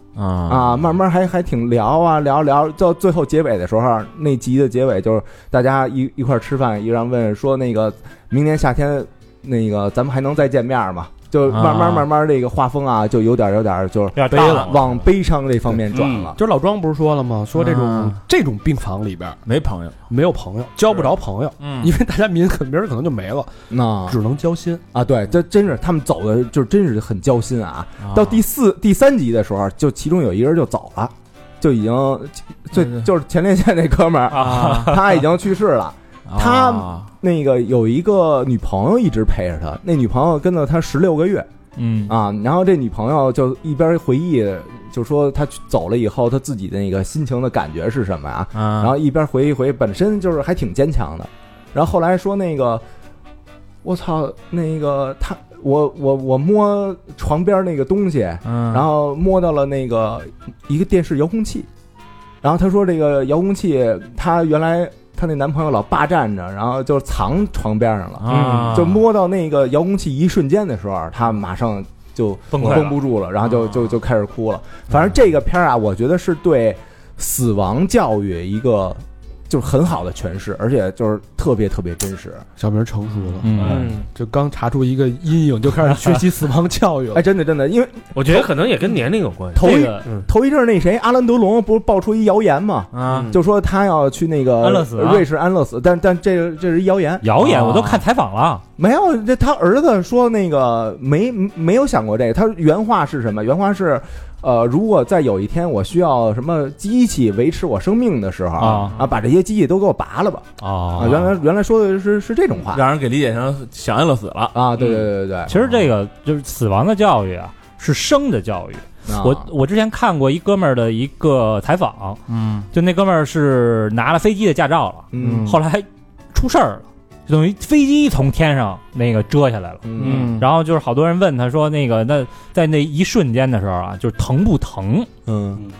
啊啊，慢慢还还挺聊啊聊聊，到最后结尾的时候，那集的结尾就是大家一一块儿吃饭，一人问说那个明年夏天那个咱们还能再见面吗？就慢慢啊慢慢这个画风啊，就有点有点就是有点大了，往悲伤这方面转了。就是老庄不是说了吗？说这种、嗯啊这种病房里边没朋友，没有朋友，交不着朋友，嗯，因为大家明可明儿可能就没了，那只能交心。啊，对，这真是他们走的，就是真是很交心啊。到第四、第三集的时候，就其中有一个人就走了，就已经就就就是前列腺那哥们儿，嗯啊， 他已经去世了。他啊那个有一个女朋友一直陪着他，那女朋友跟了他十六个月嗯啊。然后这女朋友就一边回忆，就说他去走了以后，他自己的那个心情的感觉是什么啊？啊，然后一边回忆回忆，本身就是还挺坚强的。然后后来说那个，我操，那个他，我我我摸床边那个东西，嗯，然后摸到了那个一个电视遥控器，然后他说这个遥控器，她原来她那男朋友老霸占着，然后就藏床边上了，啊，嗯就摸到那个遥控器一瞬间的时候，她马上就崩溃了嗯绷不住了，然后就啊就就开始哭了。反正这个片儿啊，我觉得是对死亡教育一个就是很好的诠释，而且就是特别特别真实。小明成熟了，嗯，就刚查出一个阴影，就开始学习死亡教育了哎，。真的真的，因为我觉得可能也跟年龄有关系。头这一个嗯头一阵儿那谁阿兰德龙不是爆出一谣言吗？嗯啊，就说他要去那个嗯安乐死啊瑞士安乐死，但但这这是一谣言，啊谣言我都看采访了，没有这他儿子说那个没没有想过这个，他原话是什么？原话是，呃，如果在有一天我需要什么机器维持我生命的时候啊把这些机器都给我拔了吧啊！哦原来原来说的是是这种话让人给理解成想安乐死了，啊！对对对对对，其实这个就是死亡的教育啊，是生的教育。啊我我之前看过一哥们儿的一个采访，嗯就那哥们儿是拿了飞机的驾照了，嗯后来出事儿了，就等于飞机从天上那个折下来了。嗯然后就是好多人问他说，那个那在那一瞬间的时候啊，就是疼不疼？嗯